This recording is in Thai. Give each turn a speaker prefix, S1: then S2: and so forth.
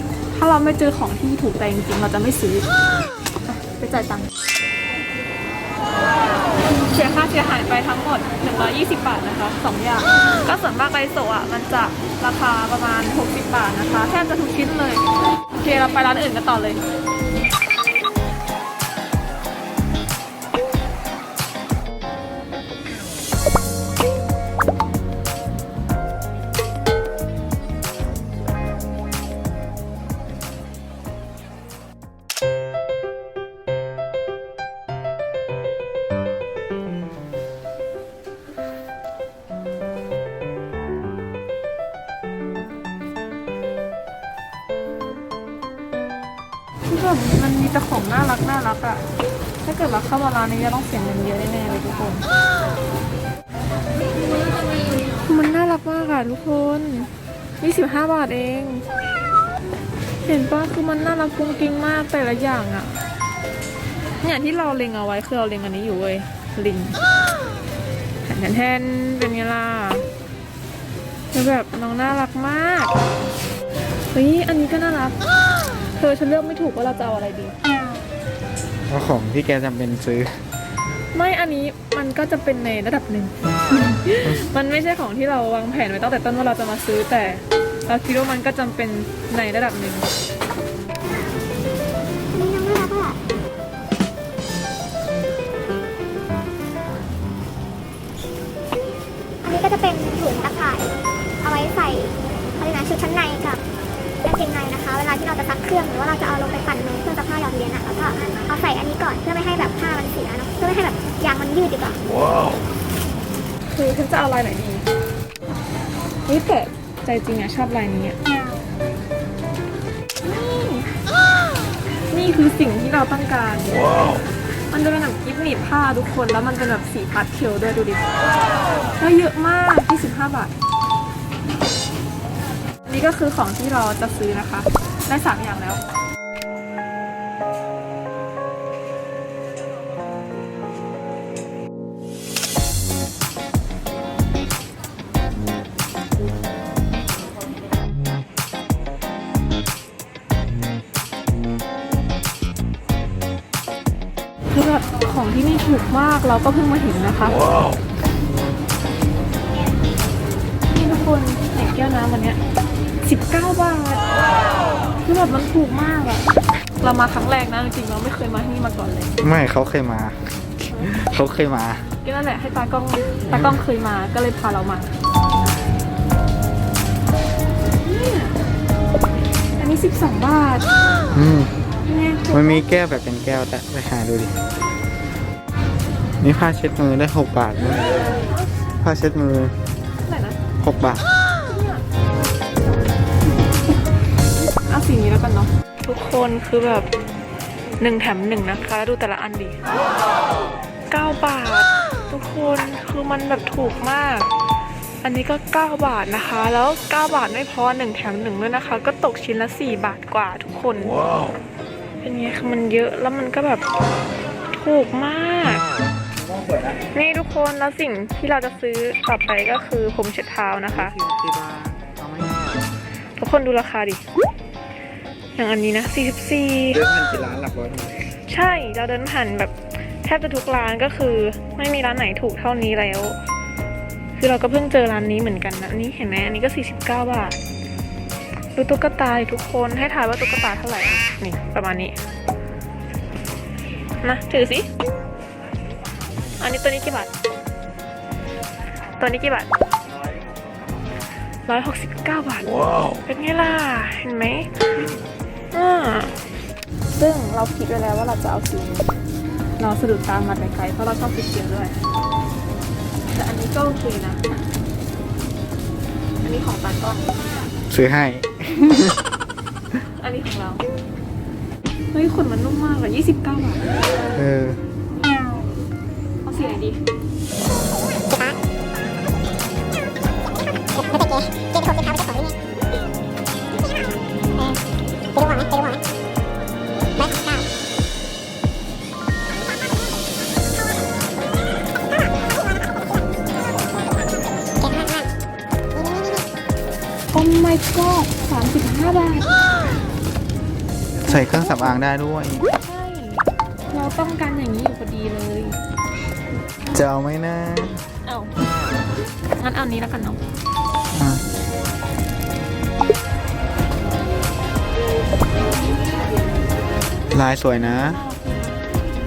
S1: ถ้าเราไม่เจอของที่ถูกใจจริงๆ เราจะไม่ซื้ออะไปจ่ายตังค์ เสียค่าเสียหายไปทั้งหมด 120 บาทนะคะสองอย่าง ก็ส่วนมากไอโซะอะ มันจะราคาประมาณ 60 บาทนะคะ แทบจะทุกชิ้นเลย โอเค เราไปร้านอื่นกันต่อเลย ดเราเข้ามาร้านนี้จะต้องเสียเงินเยอะแน่ๆเลยทุกคน มันน่ารักมากอะทุกคน25บาทเอง เห็นปะคือมันน่ารักกุ้งกิ้งมากแต่ละอย่างอะเนี่ยที่เราเล็งเอาไว้คือเราเล็งอันนี้อยู่เว้ยลิงแทนแทนเป็นไงล่ะแบบน้องน่ารักมาก เฮ้ย อันนี้ก็น่ารัก เธอฉันเลือกไม่ถูกว่าเราจะเอาอะไรดี
S2: เอาของที่แกจำเป็นซื้อ
S1: ไม่อันนี้มันก็จะเป็นในระดับหนึ่ง มันไม่ใช่ของที่เราวางแผนไว้ตั้งแต่ต้นว่าเราจะมาซื้อแต่เราคิดว่ามันก็จำเป็นในระดับหนึ่ง
S3: นี่ยังไม่รับอะอันนี้ก็จะเป็นถุงตะข่าย ยืดดีกว่า
S1: คือฉัน จะเอาลายไหนดีนี่แต่ใจจริงอะชอบลายนี้อะนี่นี่คือสิ่งที่เราต้องการ มันจะเป็นแบบกิฟต์หนีบผ้าทุกคนแล้วมันเป็นแบบสีพาสเทลด้วยดูดิแล้วเยอะมาก25บาท นี่ก็คือของที่เราจะซื้อนะคะ ได้สามอย่างแล้ว ถูกมากเราก็เพิ่งมาเห็นนะคะนี่ทุกคนเห็นแก้วน้ำวันเนี้ย19 บาทคือแบบมันถูกมากอะเรามาครั้งแรกนะจริงๆเราไม่เคยมาที่นี่มาก่อนเลย
S2: ไม่เขาเคยมา เขาเคยมา
S1: ก็นั่นแหละให้ตากล้องตากล้องเคยมาก็เลยพาเรามาเนี่ยอันนี้ 12 บาท
S2: อืม
S1: เนี่ย
S2: มันมีแก้วแบบเป็นแก้วแต่ไปหาดูดิ นี่ผ้าเช็ดมือได้หกบาทนะผ้าเช็ดมือ
S1: เท่าไหร่นะ
S2: หกบาท
S1: เอาสีนี้แล้วกันเนาะ ทุกคนคือแบบหนึ่งแถมหนึ่งนะคะ ดูแต่ละอันดิเก้าบาท ทุกคนคือมันแบบถูกมาก อันนี้ก็ 9 บาทนะคะ แล้ว 9 บาทไม่พอหนึ่งแถมหนึ่งด้วยนะคะ ก็ตกชิ้นละ 4 บาทกว่าทุกคนเป็นไงคือมันเยอะแล้วมันก็แบบถูกมากนี่ทุก คนแล้วสิ่งที่เราจะซื้อต่อไปก็คือผมเช็ดเท้านะคะ ทุกคนดูราคาดิ อย่างอันนี้นะ 44
S2: เดินผ่านกี่ร้านหลักร้อย
S1: ใช่ เราเดินผ่านแบบแทบจะทุกร้านก็คือ ไม่มีร้านไหนถูกเท่านี้แล้ว คือเราก็เพิ่งเจอร้านนี้เหมือนกันนะ อันนี้เห็นไหมอันนี้ก็ 49 บาท ดูตุ๊กตาดิทุกคน ให้ถ่ายว่าตุ๊กตาเท่าไหร่ นี่ประมาณนี้นะถือสิ อันนี้ตัวนี้กี่บาท ตัวนี้กี่บาทร้อยหกสิบเก้าบาท เป็นไงล่ะ เห็นไหมอ่าซึ่งเราคิดไว้แล้วว่าเราจะเอาสีนี้เราสะดุดตามมาแต่ไกลเพราะเราชอบสีเขียวด้วย แต่อันนี้ก็โอเคนะ อันนี้ของตากล้อง
S2: ซื้อให้
S1: อันนี้ของเรา เฮ้ยขนมันนุ่มมากอะ29บาท
S2: เออ
S1: เอาสีไหนดี
S3: เก๋เก๋เป็นคนเก็บเท้าไปเจ้าของนี่เออไปดูหัวไหมไปดูหัวไหมไม่ของเก้าเก่งมากมากนี่นี่นี่นี่
S1: โอ้ my god 35บาท
S2: ใส่เครื่องสำอางได้ด้วย
S1: ใช่ เราต้องการอย่างนี้อยู่พอดีเลย
S2: จะเอาไหมนะ
S1: เอางั้นเอานี้แล้วกันเนาะ
S2: อะ ลายสวยนะ